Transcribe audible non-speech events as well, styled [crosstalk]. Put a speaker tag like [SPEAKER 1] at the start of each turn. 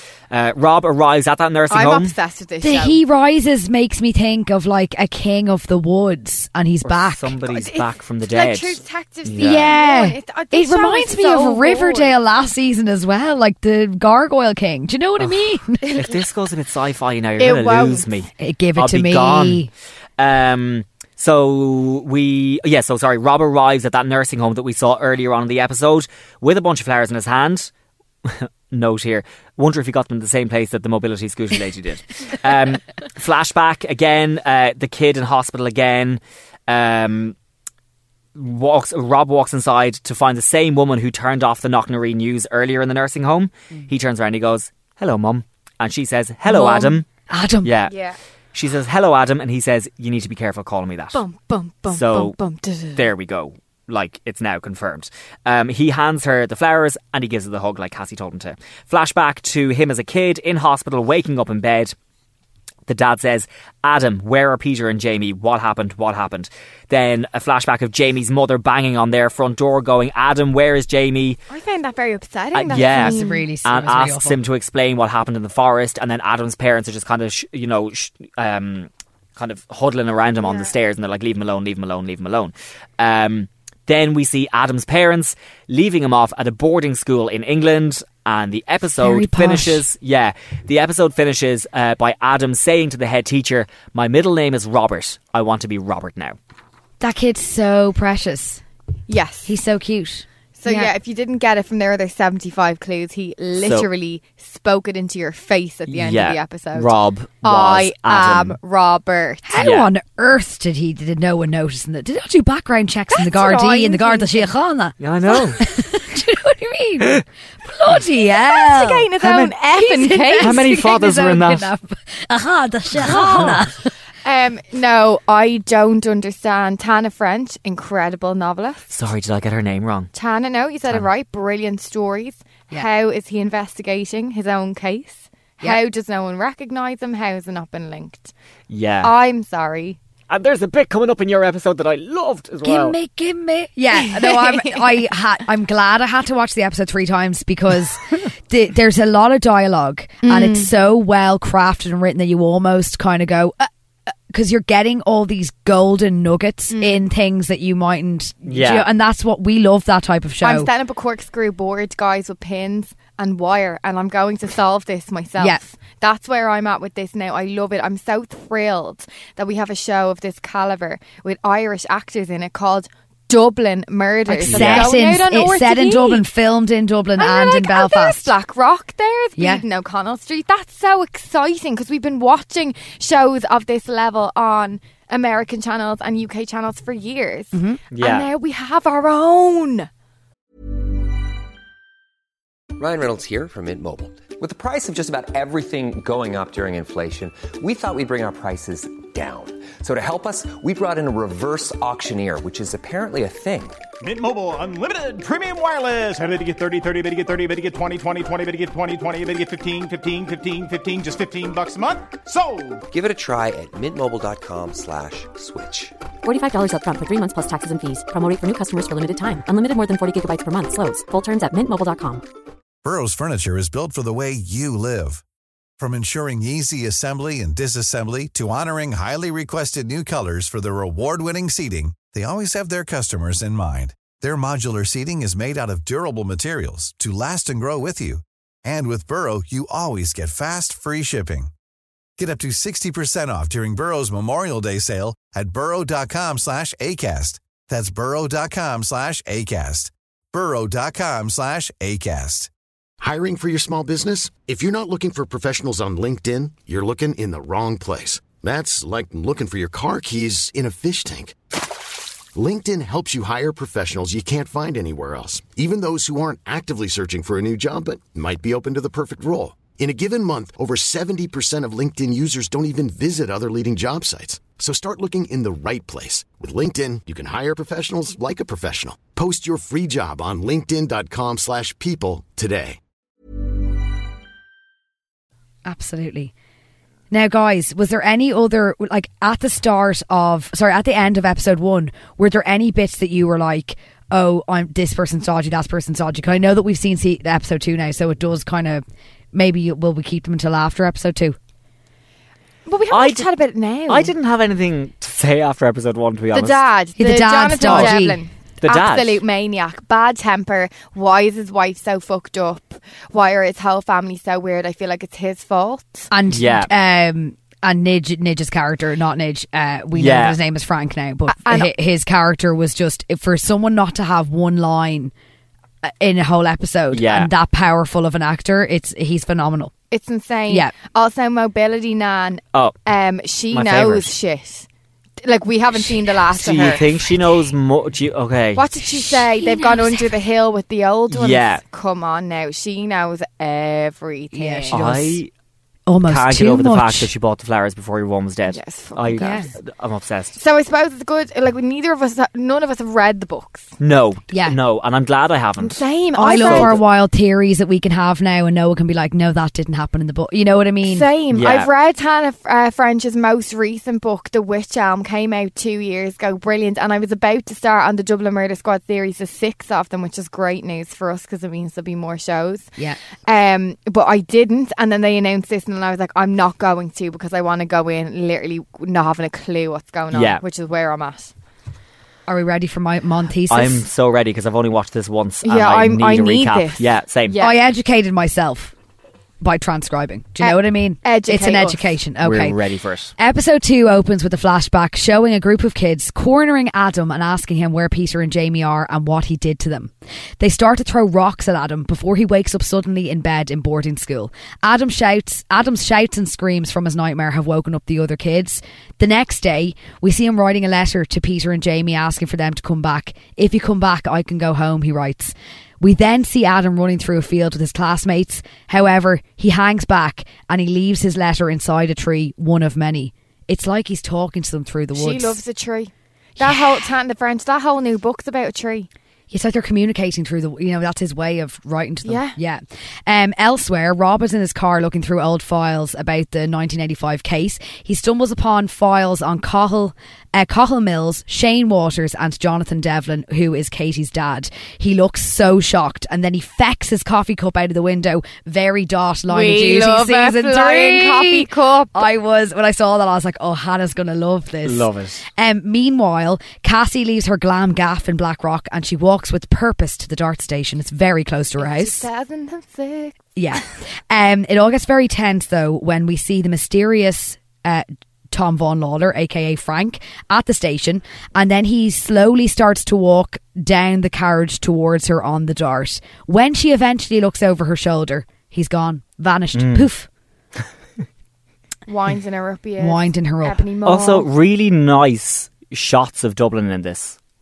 [SPEAKER 1] Uh, Rob arrives at that nursing
[SPEAKER 2] I'm
[SPEAKER 1] home.
[SPEAKER 2] obsessed with this
[SPEAKER 3] the
[SPEAKER 2] show.
[SPEAKER 3] he rises makes me think of like a king of the woods, and he's back.
[SPEAKER 1] Somebody's
[SPEAKER 2] It's
[SPEAKER 1] back from the dead.
[SPEAKER 2] Like True Detective season
[SPEAKER 3] Yeah,
[SPEAKER 2] one.
[SPEAKER 3] it,
[SPEAKER 2] uh, this show
[SPEAKER 3] reminds
[SPEAKER 2] is
[SPEAKER 3] me
[SPEAKER 2] so
[SPEAKER 3] of
[SPEAKER 2] good.
[SPEAKER 3] Riverdale last season as well, like the Gargoyle King. Do you know what I
[SPEAKER 2] [laughs]
[SPEAKER 3] mean? [laughs]
[SPEAKER 1] if this goes a bit sci-fi now,
[SPEAKER 2] It
[SPEAKER 1] you're going to
[SPEAKER 2] won't.
[SPEAKER 1] lose me.
[SPEAKER 3] Eh, give it
[SPEAKER 1] I'll
[SPEAKER 3] to
[SPEAKER 1] be
[SPEAKER 3] me.
[SPEAKER 1] Gone. Um, so we, yeah, so sorry. Rob arrives at that nursing home that we saw earlier on in the episode with a bunch of flowers in his hand. [laughs] Note here. Wonder if he got them in the same place that the mobility scooter
[SPEAKER 3] [laughs]
[SPEAKER 1] lady did. Um, flashback again. Uh, the kid in hospital again. Um, walks Rob walks inside to find the same woman who turned off the Knocknaree news earlier in the nursing home. He turns around and he goes, "Hello, mum," and she says, "Hello,
[SPEAKER 3] Mm. Mum.
[SPEAKER 1] Adam."
[SPEAKER 3] Adam.
[SPEAKER 1] Yeah.
[SPEAKER 2] Yeah.
[SPEAKER 1] She says, "Hello, Adam," and he says, "You need to be careful calling me that."
[SPEAKER 2] Bum, bum, bum,
[SPEAKER 1] So,
[SPEAKER 2] bum, bum. duh, duh, duh.
[SPEAKER 1] There we go. Like it's now confirmed. Um, he hands her the flowers and he gives her the hug, like Cassie told him to. Flashback to him as a kid in hospital, waking up in bed. The dad says, Adam, where are Peter and Jamie? What happened? What happened? Then a flashback of Jamie's mother banging on their front door, going, Adam, where is Jamie?
[SPEAKER 2] I found that very upsetting.
[SPEAKER 1] Uh,
[SPEAKER 2] that
[SPEAKER 1] yeah,
[SPEAKER 2] scene.
[SPEAKER 3] really serious,
[SPEAKER 1] and
[SPEAKER 3] really
[SPEAKER 1] asks
[SPEAKER 3] awful.
[SPEAKER 1] him to explain what happened in the forest. And then Adam's parents are just kind of, sh- you know, sh- um, kind of huddling around him on the stairs, and they're like, "Leave him alone, leave him alone, leave him alone." Um, then we see Adam's parents leaving him off at a boarding school in England, and the
[SPEAKER 3] Very
[SPEAKER 1] episode
[SPEAKER 3] posh.
[SPEAKER 1] finishes. Yeah, the episode finishes uh, by Adam saying to the head teacher, "My middle name is Robert. I want to be Robert now."
[SPEAKER 3] That kid's so precious.
[SPEAKER 2] Yes.
[SPEAKER 3] He's so cute.
[SPEAKER 2] so yeah. if you didn't get it from their other 75 clues, he literally spoke it into your face at the end
[SPEAKER 1] yeah,
[SPEAKER 2] of the episode.
[SPEAKER 1] Rob was
[SPEAKER 2] I
[SPEAKER 1] Adam.
[SPEAKER 2] am Robert.
[SPEAKER 3] How
[SPEAKER 1] Yeah.
[SPEAKER 3] on earth did he did no one notice in that? Did not do background checks in the
[SPEAKER 2] That's what
[SPEAKER 3] Gardaí
[SPEAKER 2] I'm
[SPEAKER 3] and the Garda [laughs] Síochána?
[SPEAKER 1] Yeah, I know.
[SPEAKER 3] Do you know what I mean? [laughs] Bloody hell!
[SPEAKER 2] Investigating his own effing case.
[SPEAKER 1] How many
[SPEAKER 3] Investigating
[SPEAKER 1] fathers
[SPEAKER 3] his
[SPEAKER 1] were in
[SPEAKER 3] own
[SPEAKER 1] that?
[SPEAKER 3] kidnap. Aha, the Síochána.
[SPEAKER 2] Um, no, I don't understand. Tana French, incredible novelist.
[SPEAKER 1] [laughs] Sorry, did I get her name wrong?
[SPEAKER 2] Tana, no, you said it right. Brilliant stories.
[SPEAKER 3] Yeah.
[SPEAKER 2] How is he investigating his own case?
[SPEAKER 3] Yeah.
[SPEAKER 2] How does no one recognise him? How has it not been linked?
[SPEAKER 1] Yeah.
[SPEAKER 3] Uh,
[SPEAKER 2] I'm sorry.
[SPEAKER 1] And there's a bit coming up in your episode that I loved as well.
[SPEAKER 3] Gimme, gimme. Yeah, no, I'm, I ha- I'm glad I had to watch the episode three times because the, there's a lot of dialogue and it's so well crafted and written that you almost kind of go, because you're getting all these golden nuggets in things that you mightn't. do you
[SPEAKER 1] Yeah.
[SPEAKER 3] know, and that's what we love that type of show.
[SPEAKER 2] I'm setting up a corkscrew board, guys, with pins and wire, and I'm going to solve this myself.
[SPEAKER 3] Yeah.
[SPEAKER 2] That's where I'm at with this now. I love it. I'm so thrilled that we have a show of this caliber with Irish actors in it called Dublin Murders.
[SPEAKER 3] Like set
[SPEAKER 2] That's going
[SPEAKER 3] in,
[SPEAKER 2] out on
[SPEAKER 3] it's set in
[SPEAKER 2] RTE.
[SPEAKER 3] Dublin, filmed in Dublin
[SPEAKER 2] And,
[SPEAKER 3] and,
[SPEAKER 2] we're
[SPEAKER 3] in
[SPEAKER 2] like, "Oh, there's
[SPEAKER 3] Belfast.
[SPEAKER 2] Black Rock, there's
[SPEAKER 3] Yeah.
[SPEAKER 2] Eden O'Connell Street. That's so exciting because we've been watching shows of this level on American channels and UK channels for years.
[SPEAKER 3] Mm-hmm.
[SPEAKER 1] Yeah.
[SPEAKER 2] And now we have our own.
[SPEAKER 4] Ryan Reynolds here from Mint Mobile. With the price of just about everything going up during inflation, we thought we'd bring our prices down. So to help us, we brought in a reverse auctioneer, which is apparently a thing.
[SPEAKER 5] Mint Mobile unlimited premium wireless. Ready to get 30, 30, bit to get 30, bit to get 20, 20, 20, bit to get 20, 20, bit to get 15, 15, 15, 15 just 15 bucks a month. So,
[SPEAKER 4] Give it a try at mintmobile.com slash switch.
[SPEAKER 6] $45 upfront for three months plus taxes and fees. Promoting for new customers for limited time. Unlimited more than 40 gigabytes per month. Slows. Full terms at mintmobile.com.
[SPEAKER 7] Burrow's furniture is built for the way you live. From ensuring easy assembly and disassembly to honoring highly requested new colors for their award-winning seating, they always have their customers in mind. Their modular seating is made out of durable materials to last and grow with you. And with Burrow, you always get fast, free shipping. Get up to 60% off during Burrow's Memorial Day sale at burrow.com slash ACAST. That's burrow.com slash ACAST. burrow.com slash ACAST.
[SPEAKER 8] Hiring for your small business? If you're not looking for professionals on LinkedIn, you're looking in the wrong place. That's like looking for your car keys in a fish tank. LinkedIn helps you hire professionals you can't find anywhere else, even those who aren't actively searching for a new job but might be open to the perfect role. In a given month, over 70% of LinkedIn users don't even visit other leading job sites. So start looking in the right place. With LinkedIn, you can hire professionals like a professional. Post your free job on linkedin.com/people slash people today.
[SPEAKER 3] Absolutely. Now, guys, was there any other like at the start of sorry at the end of episode one? Were there any bits that you were like, "Oh, I'm this person's dodgy, that person's dodgy"? 'Cause I know that we've seen se- episode two now, so it does kind of maybe you- will we keep them until after episode two?
[SPEAKER 2] But we haven't really chat about it now.
[SPEAKER 1] I didn't have anything to say after episode one, to be
[SPEAKER 2] The
[SPEAKER 1] honest.
[SPEAKER 2] dad, the,
[SPEAKER 3] Yeah, the dad's
[SPEAKER 2] Jonathan
[SPEAKER 3] dodgy.
[SPEAKER 2] Devlin.
[SPEAKER 1] The dad.
[SPEAKER 2] Absolute maniac, bad temper. Why is his wife so fucked up? Why are his whole family so weird? I feel like it's his fault.
[SPEAKER 3] And
[SPEAKER 1] Yeah.
[SPEAKER 3] um, and Nidge, Nidge's character, not Nidge. Uh, we know
[SPEAKER 1] Yeah.
[SPEAKER 3] that his name is Frank now, but
[SPEAKER 2] and-
[SPEAKER 3] hi- his character was just for someone not to have one line uh, in a whole episode
[SPEAKER 1] Yeah.
[SPEAKER 3] and that powerful of an actor. It's he's phenomenal.
[SPEAKER 2] It's insane.
[SPEAKER 3] Yeah.
[SPEAKER 2] Also, mobility nan.
[SPEAKER 1] Oh,
[SPEAKER 2] Um, she
[SPEAKER 1] my
[SPEAKER 2] knows
[SPEAKER 1] favourite.
[SPEAKER 2] shit. Like we haven't seen the last
[SPEAKER 1] do
[SPEAKER 2] of
[SPEAKER 1] you
[SPEAKER 2] her.
[SPEAKER 1] think she knows more? Do you, okay.
[SPEAKER 2] What did she say? They've gone under the hill with the old ones.
[SPEAKER 1] Yeah.
[SPEAKER 2] Come on now. She knows everything.
[SPEAKER 3] Yeah, she does.
[SPEAKER 1] I
[SPEAKER 3] Almost
[SPEAKER 1] can't
[SPEAKER 3] too
[SPEAKER 1] get over
[SPEAKER 3] much.
[SPEAKER 1] the fact that she bought the flowers before your mom was dead.
[SPEAKER 2] Yes, fucking
[SPEAKER 1] I,
[SPEAKER 3] Yes.
[SPEAKER 1] I'm obsessed.
[SPEAKER 2] so I suppose it's good. Like neither of us, none of us have read the books.
[SPEAKER 1] No.
[SPEAKER 3] Yeah.
[SPEAKER 1] No, and I'm glad I haven't.
[SPEAKER 2] Same.
[SPEAKER 3] I love
[SPEAKER 2] read-
[SPEAKER 3] our wild theories that we can have now, and Noah can be like, "No, that didn't happen in the book." You know what I mean?
[SPEAKER 2] Same.
[SPEAKER 1] Yeah.
[SPEAKER 2] I've read Hannah uh, French's most recent book, The Witch Elm, came out two years ago. Brilliant. And I was about to start on the Dublin Murder Squad series, the six of them, which is great news for us because it means there'll be more shows.
[SPEAKER 3] Yeah.
[SPEAKER 2] Um, but I didn't. And then they announced this, and I was like, I'm not going to because I want to go in literally not having a clue what's going on,
[SPEAKER 1] Yeah.
[SPEAKER 2] which is where I'm at.
[SPEAKER 3] Are we ready for my mon thesis?
[SPEAKER 1] I'm so ready because I've only watched this once. And
[SPEAKER 2] Yeah,
[SPEAKER 1] I
[SPEAKER 2] I'm-
[SPEAKER 1] need
[SPEAKER 2] I
[SPEAKER 1] a
[SPEAKER 2] need
[SPEAKER 1] recap.
[SPEAKER 2] this.
[SPEAKER 1] Yeah, same.
[SPEAKER 2] Yeah.
[SPEAKER 3] I educated myself by transcribing. Do you
[SPEAKER 2] E-
[SPEAKER 3] know what I mean?
[SPEAKER 2] educate
[SPEAKER 3] it's an
[SPEAKER 2] us.
[SPEAKER 3] education. Okay.
[SPEAKER 1] We're ready for it.
[SPEAKER 3] Episode 2 opens with a flashback showing a group of kids cornering Adam and asking him where Peter and Jamie are and what he did to them. They start to throw rocks at Adam before he wakes up suddenly in bed in boarding school. Adam shouts, Adam's shouts and screams from his nightmare have woken up the other kids. The next day, we see him writing a letter to Peter and Jamie asking for them to come back. If you come back, I can go home, he writes. We then see Adam running through a field with his classmates. However, he hangs back and he leaves his letter inside a tree, one of many. It's like he's talking to them through the woods.
[SPEAKER 2] She loves a tree. That whole Tant the French, that whole new book's about a tree.
[SPEAKER 3] It's like they're communicating through the, you know, that's his way of writing to them.
[SPEAKER 2] Yeah.
[SPEAKER 3] Yeah. Um, elsewhere, Rob is in his car looking through old files about the 1985 case. He stumbles upon files on Cahill, uh, Cahill Mills, Shane Waters, and Jonathan Devlin, who is Katie's dad. He looks so shocked and then he fecks his coffee cup out of the window. Very dot line of
[SPEAKER 2] We
[SPEAKER 3] duty
[SPEAKER 2] love a
[SPEAKER 3] season
[SPEAKER 2] flying
[SPEAKER 3] three.
[SPEAKER 2] coffee cup.
[SPEAKER 3] I was, when I saw that, I was like, oh, Hannah's going to love this.
[SPEAKER 1] Love it.
[SPEAKER 3] Um, meanwhile, Cassie leaves her glam gaff in Blackrock and she walks with purpose to the dart station. It's very close to her house.
[SPEAKER 2] 2006.
[SPEAKER 3] Yeah. Um, it all gets very tense though when we see the mysterious uh, Tom Von Lawler, aka Frank, at the station, and then he slowly starts to walk down the carriage towards her on the dart. When she eventually looks over her shoulder, he's gone, vanished, poof,
[SPEAKER 2] Winding her up, yeah.
[SPEAKER 3] winding her up.
[SPEAKER 2] Ebony Maw.
[SPEAKER 1] Also, really nice shots of Dublin in this.